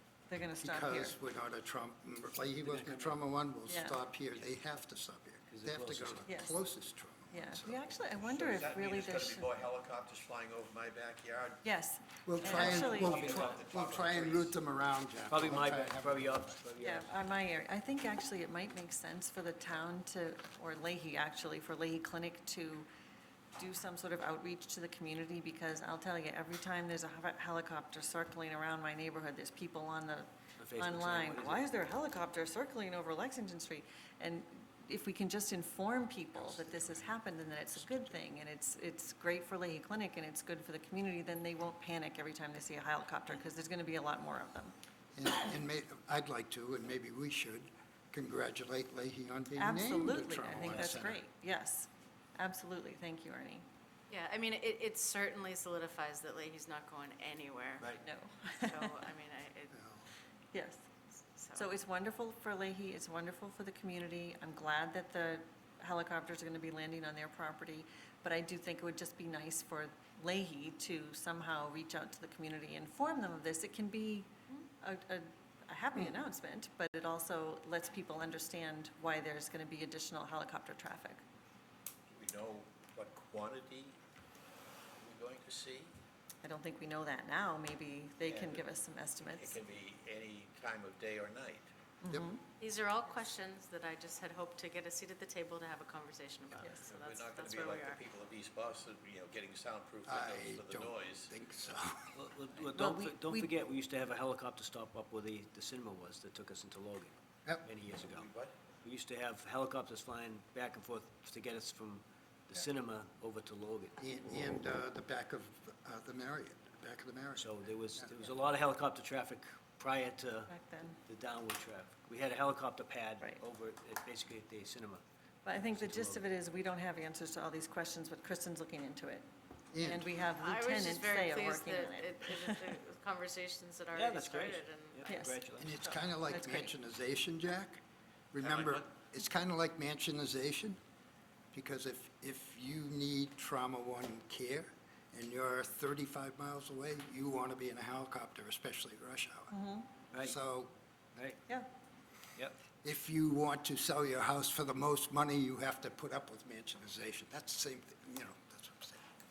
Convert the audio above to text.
They're gonna stop here. because we're not a Trump, like he wasn't a Trump one, we'll Yeah. stop here. They have to stop here. Is it They have to go closest? to the Yes. closest Trump. Yeah, we actually, I wonder So if does that mean really there's there gonna should. be more helicopters flying over my backyard? Yes, We'll And try and, actually- we'll, Probably try- not the top we'll of the try and trees. route them around, Jeff. Probably We'll my, try and have probably yours, probably yeah, yours. on my area. I think actually it might make sense for the town to, or Leahy actually, for Leahy Clinic to do some sort of outreach to the community, because I'll tell you, every time there's a hel- helicopter circling around my neighborhood, there's people on On Facebook the, saying, online, "What is it?" why is there a helicopter circling over Lexington Street? And if we can just inform people that this has happened and that it's a good thing, and it's, it's great for Leahy Clinic and it's good for the community, then they won't panic every time they see a helicopter, because there's gonna be a lot more of them. And, and may, I'd like to, and maybe we should, congratulate Leahy on being named the Absolutely, Trump I think One that's Center. great, yes, absolutely, thank you, Ernie. Yeah, I mean, it, it certainly solidifies that Leahy's not going anywhere. Right. No, So, I mean, I, it, yes. So so, it's wonderful for Leahy, it's wonderful for the community, I'm glad that the helicopters are gonna be landing on their property, but I do think it would just be nice for Leahy to somehow reach out to the community, inform them of this, it can be a, a, a happy announcement, but it also lets people understand why there's gonna be additional helicopter traffic. Do we know what quantity we're going to see? I don't think we know that now, maybe they can Yeah. give us some It estimates. can be any time of day or night. Yep, Mm-hmm. these are all questions that I just had hoped to get a seat at the table to have a conversation about, Yes. so We're that's, not gonna that's be where we like the are. people of East Boston, you know, getting soundproof I windows for the don't noise. think so. Well, well, well, Don't, we- for- don't we- forget, we used to have a helicopter stop up where the, the cinema was that took us into Logan Yep. many years ago. We what? We used to have helicopters flying back and forth to get us from the cinema over to Logan. And, and, uh, the back of, uh, the Marriott, back of the Marriott. So there was, there was a lot of helicopter traffic prior to Back then. the downward traffic. We had a helicopter pad Right. over, at- basically at the cinema. But I think the gist of it is, we don't have answers to all these questions, but Kristen's looking into it. And we have I was Lieutenant just very Saya pleased working that on it, it. it, it- the conversations that Yeah, already that's great. started Yep, and, Yes. Congratulations. And it's kinda like That's great. mansionization, Jack. Remember, what? it's kinda like mansionization, because if, if you need trauma one care and you're thirty-five miles away, you wanna be in a helicopter, especially rush hour. Mm-hmm. Right, So right, Yeah, yep. if you want to sell your house for the most money, you have to put up with mansionization. That's the same, thing, you know, that's what I'm saying.